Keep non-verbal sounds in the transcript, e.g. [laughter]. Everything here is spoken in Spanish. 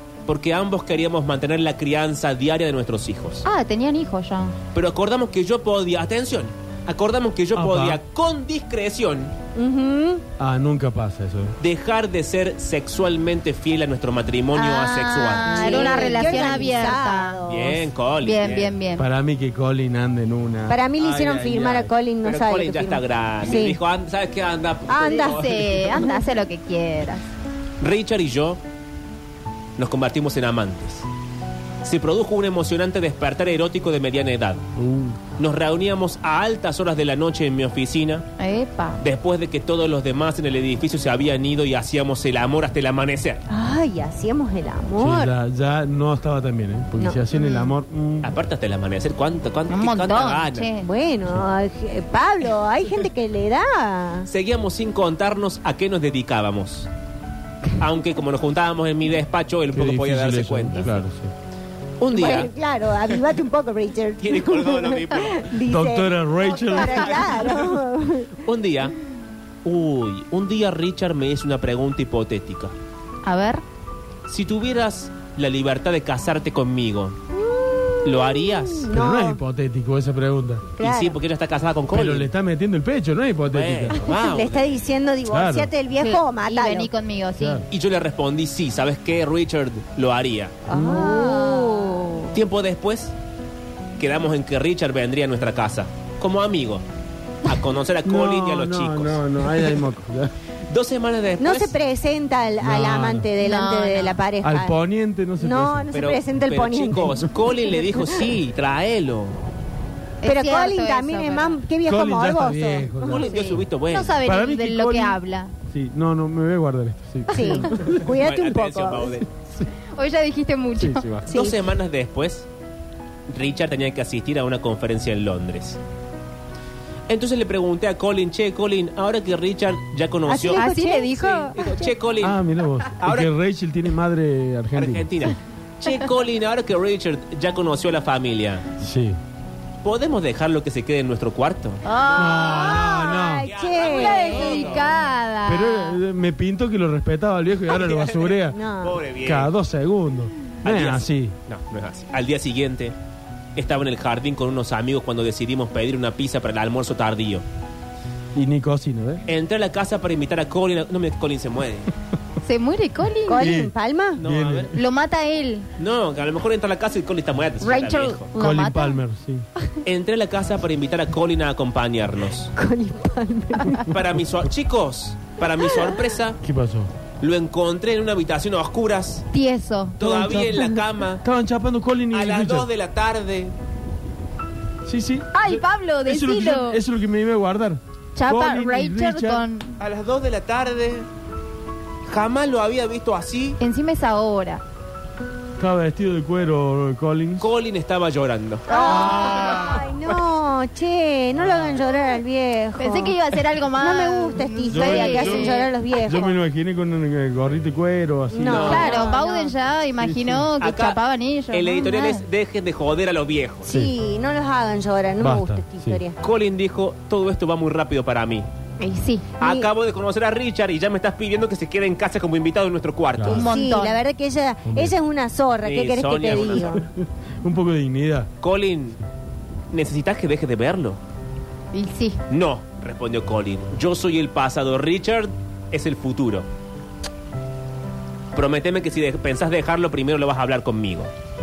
porque ambos queríamos mantener la crianza diaria de nuestros hijos. Ah, tenían hijos ya. Pero acordamos que yo podía, atención, acordamos que yo Ajá. podía con discreción Ujú. ah, nunca pasa eso. dejar de ser sexualmente fiel a nuestro matrimonio Ah, asexual. era una Sí, qué relación abierta. organizados. Bien, Colin. Bien, bien, bien. Para mí que Colin ande en una. Para mí le Ay, hicieron ay, firmar ay. a Colin, no Pero sabe lo Colin que ya está firma. grande. Sí. Dijo, "And- ¿sabes qué? Anda. Ah, [laughs] Ándase, anda, haz lo que quieras. Richard y yo nos convertimos en amantes. Se produjo un emocionante despertar erótico de mediana edad. Uh, Nos reuníamos a altas horas de la noche en mi oficina, Epa. después de que todos los demás en el edificio se habían ido y hacíamos el amor hasta el amanecer. Ay, hacíamos el sí, amor. ya, ya no estaba tan bien, ¿eh? Porque No. si hacían el amor. mm, Aparte hasta el amanecer, ¿cuánto, cuánto, Un qué- cuánta montón, gana? che. Bueno, eh, Pablo, hay gente que le da. Seguíamos sin contarnos a qué nos dedicábamos. Aunque como nos juntábamos en mi despacho, él un Qué poco podía difícil darse eso, cuenta. Claro, sí. Un día, Bueno, claro, avivate un poco, Richard. Tiene colgado los audífonos. [laughs] Dice, Doctora Rachel. Doctora, claro. un día, uy, un día Richard me hizo una pregunta hipotética. A ver. Si tuvieras la libertad de casarte conmigo, ¿lo harías? Pero no. No. es hipotético esa pregunta. Mm, Claro. Y sí, porque ella está casada con Colin. Pero le está metiendo el pecho, no es hipotética. Bueno, vamos. Le está diciendo, divorciate del viejo o Sí, y mátalo. vení conmigo, sí. Claro. Y yo le respondí, sí, ¿sabes qué? Richard lo haría. Oh. Ah. Tiempo después, quedamos en que Richard vendría a nuestra casa, como amigo, a conocer a Colin y a los [laughs] no, chicos. No, no, ahí hay moco. [laughs] Dos semanas después... No se presenta al, al No, amante delante No, de no. la pareja. Al poniente no se no, presenta. no se presenta el pero, poniente. chicos, Colin [laughs] le dijo, sí, tráelo. Es pero cierto Colin eso, también es pero- más. Qué viejo Colin ya está morboso. viejo, ya. Colin dio Sí. su visto bueno. No sabe Para ni mí de que lo que Colin- habla. Sí, no, no, me voy a guardar esto. Sí, Sí, [laughs] cuídate un Bueno, atención, poco. Paudel. Hoy ya dijiste mucho. [laughs] sí, sí, va. Sí. Dos semanas después, Richard tenía que asistir a una conferencia en Londres. Entonces le pregunté a Colin, che, Colin, ahora que Richard ya Así, conoció... le- Ah, así le dijo. dijo, che, Colin, Ah, mira vos. Ahora- Porque Rachel tiene madre argentina. Argentina. Che, Colin, ahora que Richard ya conoció a la familia, Sí. ¿podemos dejarlo que se quede en nuestro cuarto? Ah, No, no, Ay, no. Una che. desubicada. Pero eh, me pinto que lo respetaba al viejo [laughs] y ahora lo basurea. No. Pobre viejo. Cada dos segundos. No Al es día- así. No, no es así. Al día siguiente, estaba en el jardín con unos amigos cuando decidimos pedir una pizza para el almuerzo tardío. Y ni cocina, ¿eh? Entré a la casa para invitar a Colin. a- No, mira, Colin se muere. ¿Se muere Colin? Sí. Colin, [laughs] Palma. No, a Viene. ver. Lo mata él. No, que a lo mejor entra a la casa y Colin está muerto. ya era Rachel viejo. lo Colin mata. Palmer, sí. Entré a la casa para invitar a Colin a acompañarnos. Colin Palma. Para mi sor- Chicos, para mi sorpresa, ¿Qué pasó? lo encontré en una habitación a oscuras, Tieso. todavía en la cama, Estaban chapando Colin y a las Richard. 2 de la tarde. Sí, sí. Ay, Pablo, eso es, lo que yo- decilo. eso es lo que me iba a guardar. Chapa Colin y Rachel Richard. con. A las 2 de la tarde. Jamás lo había visto así. Encima es ahora. Estaba vestido de cuero Colin. Colin estaba llorando. Ah. Ay, no, che. No lo hagan llorar al viejo. Pensé que iba a ser algo más. No me gusta esta Sí. historia que hacen yo- llorar a los viejos. Yo me lo imaginé con un eh, gorrito de cuero, así. No. Claro, No, Bauden no. ya imaginó que Acá, chapaban ellos. El ¿no? editorial Nada. es Dejen de joder a los viejos. Sí, no los hagan llorar, no Basta, me gusta esta sí. historia. Colin dijo, todo esto va muy rápido para mí. Y sí. Y- Acabo de conocer a Richard y ya me estás pidiendo que se quede en casa como invitado en nuestro cuarto. Claro. Y Sí, montón. la verdad que ella, ella es una zorra, Sí, ¿qué querés Sonia que es te una diga? zorra. Un poco de dignidad. Colin, ¿necesitas que deje de verlo? Y sí. No, respondió Colin. Yo soy el pasado, Richard es el futuro. Prométeme que si de- pensás dejarlo, primero lo vas a hablar conmigo.